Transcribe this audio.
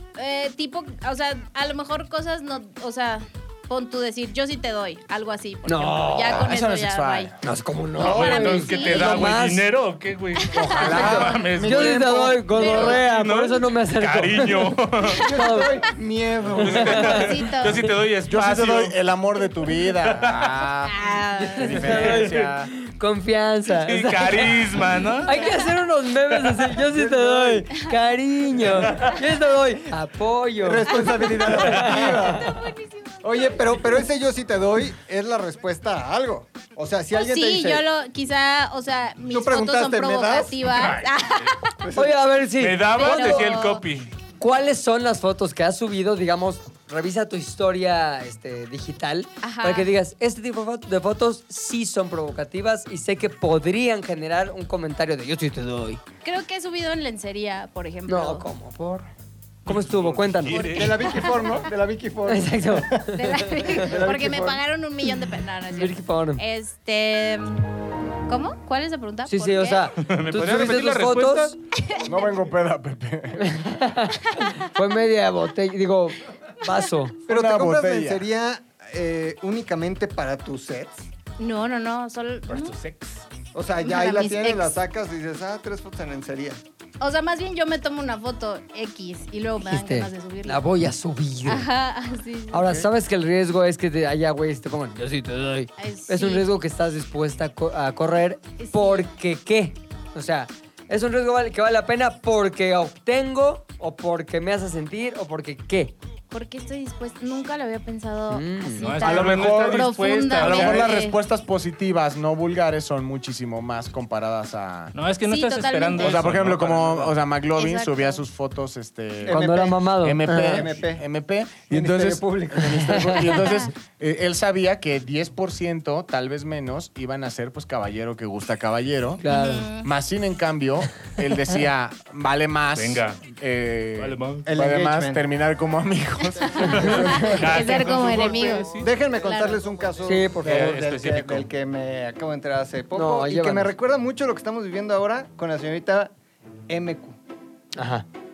Eh, tipo, o sea, a lo mejor cosas no, o sea, pon tú decir, yo sí te doy, algo así. Por No, ejemplo. ya con eso eso, no es ya sexual. bye. No, es como no. No, güey, para mí entonces, ¿qué sí. te da, Lo güey? más- ¿Dinero o qué, güey? Ojalá. No mames, Yo sí te güey. doy gonorrea, por ¿No? eso no me acerco. Cariño. Miedo. Besito. Yo sí te doy Yo sí espacio. te doy el amor de tu vida. Ah, Ah. diferencia. Confianza. Sí, carisma, ¿no? Hay que hacer unos memes así. Yo sí te doy cariño. Yo sí te doy apoyo. Responsabilidad afectiva. Oye, pero, pero ese yo sí te doy es la respuesta a algo. O sea, si Pues alguien te sí, dice... yo lo, quizá, o sea, mis fotos son preguntaste, ¿me das? provocativas. Oye, a ver si. Me dabas, Pero- decía el copy. ¿Cuáles son las fotos que has subido? Digamos, revisa tu historia este, digital Ajá. para que digas, este tipo de fo- de fotos sí son provocativas y sé que podrían generar un comentario de yo sí te doy. Creo que he subido en lencería, por ejemplo. No, ¿cómo? ¿Por? ¿Cómo estuvo? Cuéntanos. De la Vicky Ford, ¿no? De la Vicky Ford. Exacto. De la- porque me Ford. pagaron un millón de pesos. No, no es Vicky cierto. Ford. Este. ¿Cómo? ¿Cuál es la pregunta? Sí, ¿Por sí, o qué? sea, ¿Me tú podrías subiste repetir la tus fotos, No vengo peda, Pepe. fue media botella, digo, vaso. Pero Una te compras botella. lencería eh, únicamente para tus sets. No, no, no. Solo. sex. O sea, ya Para ahí la mis tienes, ex. la sacas y dices, ah, tres fotos en lencería. O sea, más bien yo me tomo una foto X y luego me dan Dijiste, ganas de subirla. Este, la voy Ah. a subir. Ajá, sí. sí. Ahora, ¿sabes que el riesgo es que te, allá, güey, te pongan, yo sí te doy? Ay, Es sí. un riesgo que estás dispuesta a, co- a correr Sí. porque qué. O sea, es un riesgo val- que vale la pena porque obtengo o porque me hace sentir o porque qué. ¿por qué estoy dispuesta? Nunca lo había pensado Mm. así. No, es tan que a lo mejor está dispuesta, A lo mejor las profundamente. respuestas positivas, no vulgares, son muchísimo más comparadas a... No, es que no Sí, estás totalmente. esperando. O sea, eso, por ejemplo, ¿no? como o sea, McLovin Exacto. subía sus fotos este, Eh, Cuando MP. era mamado. MP, Ajá. MP, MP. y entonces, Público. y entonces eh, él sabía que 10%, tal vez menos, iban a ser pues caballero que gusta caballero. Claro. Más sin en cambio, él decía, vale más. Venga. eh, Vale, más. El vale más engagement. terminar como amigos. Ah, Es ser con como su golpe, enemigos. sí. Déjenme Claro. contarles un caso Sí, por de- favor. del, que, Específico. del que me acabo de enterar hace poco No, y que me llévanos. recuerda mucho lo que estamos viviendo ahora con la señorita MQ. Ajá.